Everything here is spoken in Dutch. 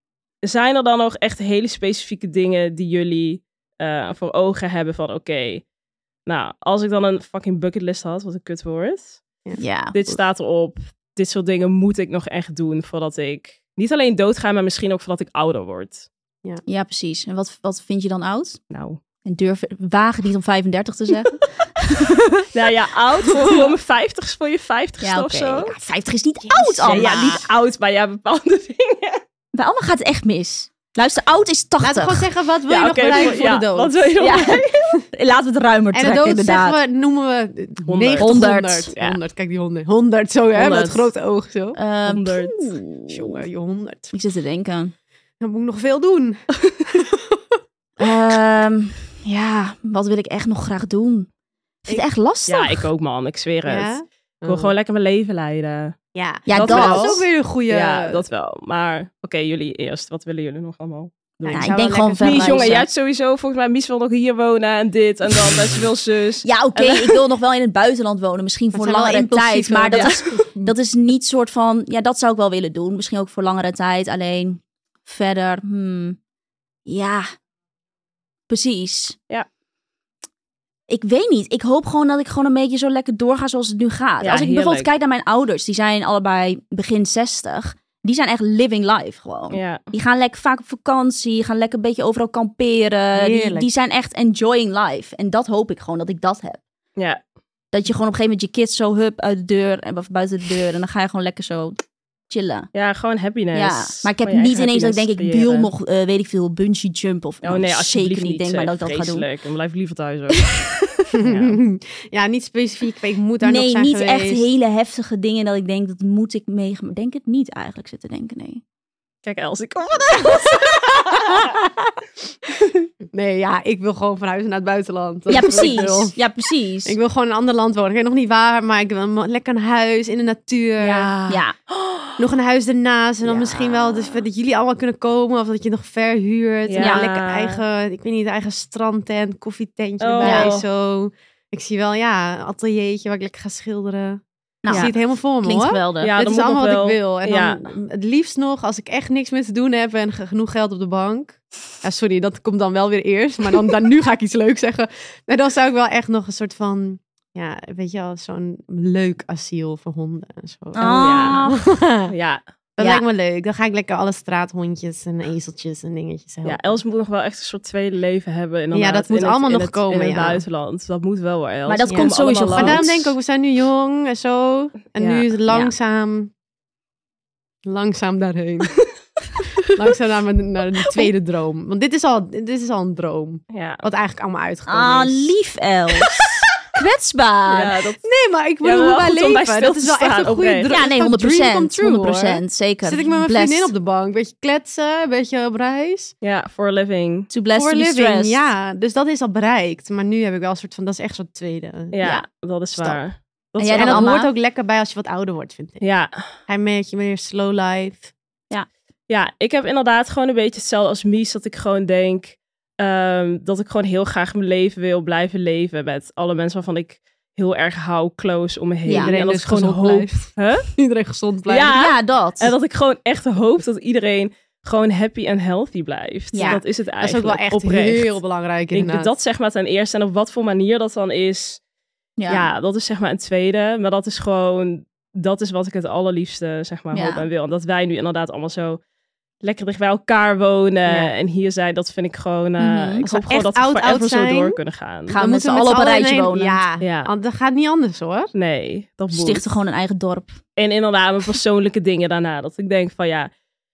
zijn er dan nog echt hele specifieke dingen die jullie eh, voor ogen hebben van oké, nou, als ik dan een fucking bucketlist had, wat een kutwoord. Ja. dit staat erop. Dit soort dingen moet ik nog echt doen voordat ik niet alleen doodga, maar misschien ook voordat ik ouder word. Ja, precies. En wat, wat vind je dan oud? Nou, En durf, wagen niet om 35 te zeggen. nou ja, oud voor, voor mijn vijftigste, voor je vijftigste ja, of oké. zo. Ja, 50 is niet oud, Ja, Anna. ja, niet oud, maar ja, bepaalde dingen. Bij Anna gaat het echt mis. Luister, oud is 80. Laten we gewoon zeggen, wat wil ja, je nog oké, bereiken voor ja, de dood? Wat wil je nog Ja. bereiken? Laten we het ruimer en de trekken, dood inderdaad. zeggen we, noemen we 100. 90, 100. 100, Ja. kijk die 100. 100 zo, hè, met 100. het grote oog zo. Ehm, 100. poeh. Jongen, je 100. Ik zit te denken. Dan moet ik nog veel doen. Ehm, ja, wat wil ik echt nog graag doen? Ik vind het echt lastig. Ja, ik ook man, ik zweer het. Ja? Ik wil gewoon lekker mijn leven leiden. Mm. Ja. Ja, dat dat, wel. Dat is ook weer een goede... Ja, dat wel. Maar oké, jullie eerst. Wat willen jullie nog allemaal? Nou, Ja, zou ik wel denk gewoon lekker- verder. Mies, jongen, reizen. jij hebt sowieso volgens mij Mies wil nog hier wonen en dit en dat en ze wil zus. Ja, oké, ik wil nog wel in het buitenland wonen. Misschien voor zijn wel langere tijd. impulsieve, Maar dat, ja. is, dat is niet soort van... Ja, dat zou ik wel willen doen. Misschien ook voor langere tijd. Alleen verder... hmm, ja, precies. Ja. Ik weet niet. Ik hoop gewoon dat ik gewoon een beetje zo lekker doorga zoals het nu gaat. Ja, Als ik bijvoorbeeld heerlijk. kijk naar mijn ouders, die zijn allebei begin 60. Die zijn echt living life gewoon. Ja. Die gaan lekker vaak op vakantie, gaan lekker een beetje overal kamperen. Die, Heerlijk. die zijn echt enjoying life. En dat hoop ik gewoon, dat ik dat heb. Ja. Dat je gewoon op een gegeven moment je kids zo hup uit de deur en of buiten de deur. En dan ga je gewoon lekker zo chillen. ja, gewoon happiness. Ja, maar ik heb Gewoon je niet eigen ineens dat ik denk, ik happiness wil creëren. nog, eh, weet ik veel, bungee jump of Oh nee, alsjeblieft zeker niet denk maar dat ik dat ga doen. Vreselijk. En blijf liever thuis ook. ja. ja, niet specifiek. Ik moet daar nog Nee, zijn niet geweest. echt hele heftige dingen dat ik denk, dat moet ik meegemaakt. Denk het niet eigenlijk zitten denken, nee. Kijk, Els, ik kom Nee, ja, ik wil gewoon verhuizen naar het buitenland. Dat Ja, is wat ik wil. precies. Ja, precies. Ik wil gewoon in een ander land wonen. Ik weet nog niet waar, maar ik wil een- lekker een huis in de natuur. Ah, Ja, Nog een huis ernaast. En dan Ja. misschien wel dus, dat jullie allemaal kunnen komen. Of dat je nog verhuurt. En Ja. een lekker eigen, ik weet niet, eigen strandtent, koffietentje Oh. erbij. Ja. Zo. Ik zie wel, ja, een ateliertje waar ik lekker ga schilderen. Nou, ik zie het helemaal voor me, klinkt hoor. geweldig. Ja, Dit dan is moet nog allemaal wat wel- ik wil. En ja. dan het liefst nog, als ik echt niks meer te doen heb en ge- genoeg geld op de bank. Ja, sorry, dat komt dan wel weer eerst. Maar dan, dan nu ga ik iets leuks zeggen. Maar dan zou ik wel echt nog een soort van, ja, weet je wel, zo'n leuk asiel voor honden en zo. ja. Ah, Oh. Ja. Dat Ja. lijkt me leuk. Dan ga ik lekker alle straathondjes en ezeltjes en dingetjes helpen. ja, Els moet nog wel echt een soort tweede leven hebben. Inderdaad, dat moet in het- allemaal in nog het- In komen, het ja. buitenland. Dat moet wel hoor, Els. Maar dat Ja. komt Allemaal sowieso langs. Maar Want- daarom denk ik ook, we zijn nu jong en zo. En Ja. nu is het langzaam, langzaam daarheen. langzaam naar, mijn- naar de tweede droom. Want dit is, al, dit is al een droom. Ja. Wat eigenlijk allemaal uitgekomen ah, is. lief Els. Kwetsbaar. Ja, dat, Nee, maar ik Ja, bedoel, maar wel hoe wij goed om bij leven. stil Dat te is wel echt staan, een goede oprecht. droom. Ja, nee, 100 Dream come true, hoor. 100 zeker. Zit ik met mijn Blessed. vriendin op de bank, een beetje kletsen, een beetje op reis. ja, for a living. To bless Voor to be living, stressed. ja. Dus dat is al bereikt. Maar nu heb ik wel een soort van, dat is echt zo'n tweede. Ja, Ja. dat is Stap. waar. Dat En is jij En wel- dat Anna? hoort ook lekker bij als je wat ouder wordt, vind ik. ja. Ga je een beetje meer slow life. ja, ik heb inderdaad gewoon een beetje hetzelfde als Mies. Dat ik gewoon denk ehm, dat ik gewoon heel graag mijn leven wil blijven leven. Met alle mensen waarvan ik heel erg hou, close om me heen. Ja. en dat dus ik gewoon gezond hoop. blijft. Huh? Iedereen gezond blijft. Ja. Ja, dat. En dat ik gewoon echt hoop dat iedereen gewoon happy en healthy blijft. Ja. Dat is het dat is ook eigenlijk. wel echt oprecht. heel belangrijk Ik, inderdaad. dat zeg maar ten eerste. En op wat voor manier dat dan is, ja. dat is zeg maar een tweede. Maar dat is gewoon, dat is wat ik het allerliefste zeg maar Ja. hoop en wil. En dat wij nu inderdaad allemaal zo lekker dicht bij elkaar wonen Ja. en hier zijn, dat vind ik gewoon, eh, Mhm. ik Als we hoop gewoon echt dat we oud, oud forever zo zijn, door kunnen gaan. Gaan we Dan met z'n moeten allen op een in rijtje één- wonen. Ja. Ja. Want dat gaat niet anders hoor. Nee, dat dus moet. Stichten gewoon een eigen dorp. En inderdaad mijn persoonlijke dingen daarna. Dat ik denk van ja,